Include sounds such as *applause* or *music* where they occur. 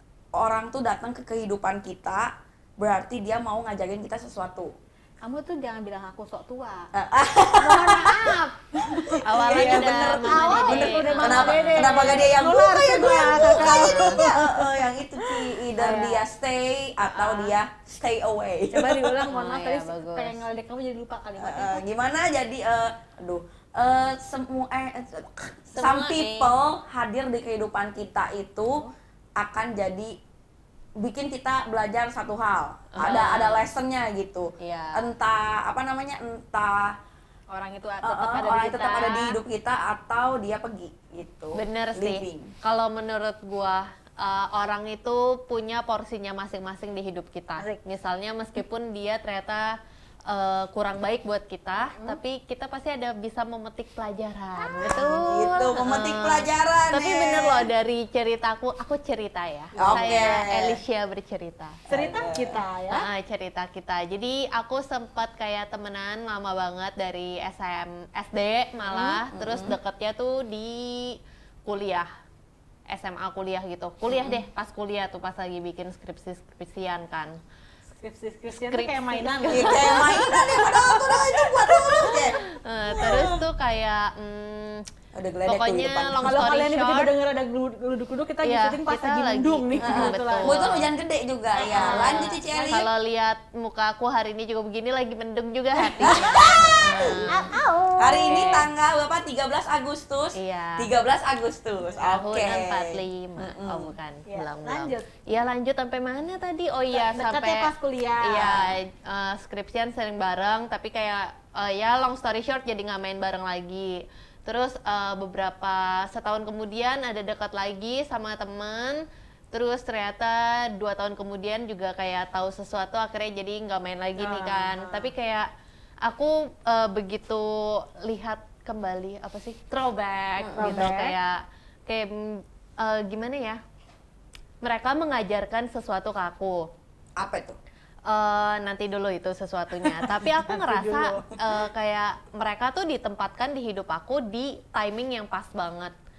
orang tuh datang ke kehidupan kita berarti dia mau ngajarin kita sesuatu Kamu tuh jangan bilang aku sok tua. Eh, Mohon maaf. *laughs* Awalnya Iya, ada bener. Mama Awal Dede. udah- udah Mama ya. kenapa Dede. kenapa gak dia yang Nular buka ya tuh gue gua, yang kakak. buka jadinya Eh, eh, yang itu sih either Iya. Ah. dia stay atau dia stay away Coba diulang, mohon Oh, maaf iya, tadi bagus. pengen ngeledek kamu jadi lupa kalimatnya. Eh, gimana jadi eh, aduh eh, semua eh, eh, some Semua, eh. people hadir di kehidupan kita itu Oh. akan jadi bikin kita belajar satu hal ada ada lessonnya gitu Oh. Iya. entah apa namanya entah Orang itu eh, tetap eh, ada orang di tetap kita. ada di hidup kita atau dia pergi gitu Bener sih. Living. Kalau menurut gua eh, orang itu punya porsinya masing-masing di hidup kita. Asik. Misalnya meskipun dia ternyata eh, kurang baik buat kita, Hmm? tapi kita pasti ada bisa memetik pelajaran. Ah, Betul. gitu memetik Oh, Eh, pelajaran Tapi ya. eh. bener loh dari ceritaku, aku cerita ya. Oke. Saya Alicia bercerita. Cerita kita ya. Ah, ah, cerita kita. Jadi aku sempat kayak temenan lama banget dari SM, SD malah, Hmm, terus deketnya tuh di kuliah, SMA kuliah gitu. Kuliah Hmm. deh, pas kuliah tuh pas lagi bikin skripsi skripsian kan. Skripsi-skripsian tuh kayak mainan. Iya, kayak mainan ya padahal aku udah itu buat orang kayak Eh, terus tuh kayak mm, udah geledek tuh di Pokoknya depan long- Kalau Story kalian tiba-tiba short. denger ada geluduk-geluduk, kita lagi Iya, syuting pas kita lagi lagi- mendung nih. Gitu Ah, kebetulan. betul. Kebetulan hujan gede juga ya lanjut Cici Eli kalau lihat muka aku hari ini juga begini lagi mendung juga *laughs* hati. Nah, Hari ini tanggal berapa? 13 Agustus. Iya. 13 Agustus. tahun Oke. 45 oh bukan Ya, belum lanjut. belum ya lanjut sampai mana tadi oh iya Deketnya sampai pas kuliah. iya eh, skripsian sering bareng tapi kayak eh, ya long story short jadi nggak main bareng lagi terus eh, beberapa setahun kemudian ada dekat lagi sama temen terus ternyata dua tahun kemudian juga kayak tahu sesuatu akhirnya jadi nggak main lagi nih kan tapi kayak aku eh, begitu lihat kembali apa sih throwback gitu Throwback. kayak kayak mm, eh, gimana ya mereka mengajarkan sesuatu ke aku Apa itu? Eh, nanti dulu itu *laughs* sesuatunya tapi aku ngerasa eh, kayak mereka tuh ditempatkan di hidup aku di timing yang pas banget